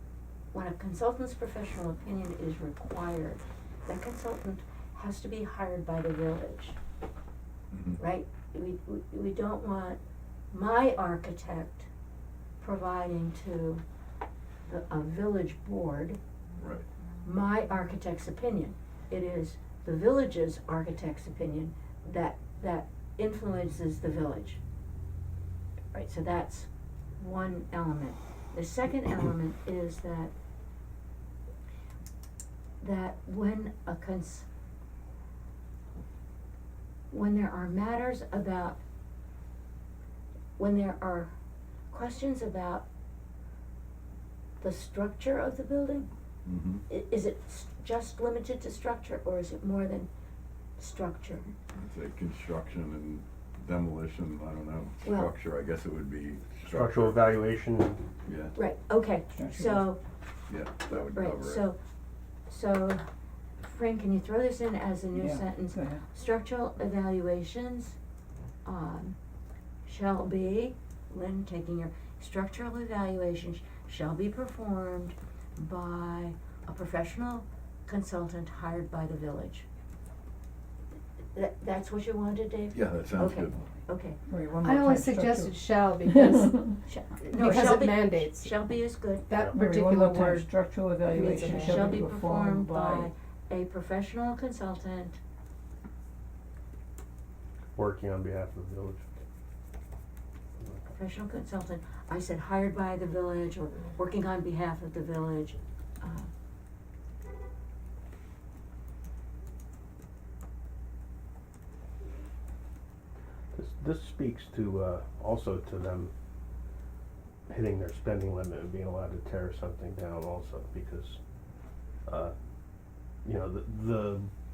when a consultant's professional opinion is required, that consultant has to be hired by the village, Mhm. right? We, we, we don't want my architect providing to the, a village board Right, my architect's opinion. It is the village's architect's opinion that, that influences the village. Right, so that's one element. The second element is that, that when a cons, when there are matters about, when there are questions about the structure of the building, mm-hmm, i- is it s- just limited to structure or is it more than structure? I'd say construction and demolition, I don't know, Well- structure, I guess it would be structural structure, evaluation, yeah, Right, okay, Structure. so, yeah, that would cover it. right, so, so, Frank, can you throw this in as a new Yeah, sentence? go ahead. Structural evaluations, um, shall be, Lynn taking your, structural evaluations shall be performed by a professional consultant hired by the village. That, that's what you wanted, Dave? Yeah, that sounds Okay. good. Okay. Wait, one more I only time, structure. suggested shall because Sh- no, because shall it be- mandates. Shall be is good. That Wait, one more particular time. word, Structural evaluation mandates. shall be performed by. a professional consultant working on behalf of the village. professional consultant, I said hired by the village or working on behalf of the village. uh, This, this speaks to, uh, also to them hitting their spending limit and being allowed to tear something down also, because, uh, you know, the,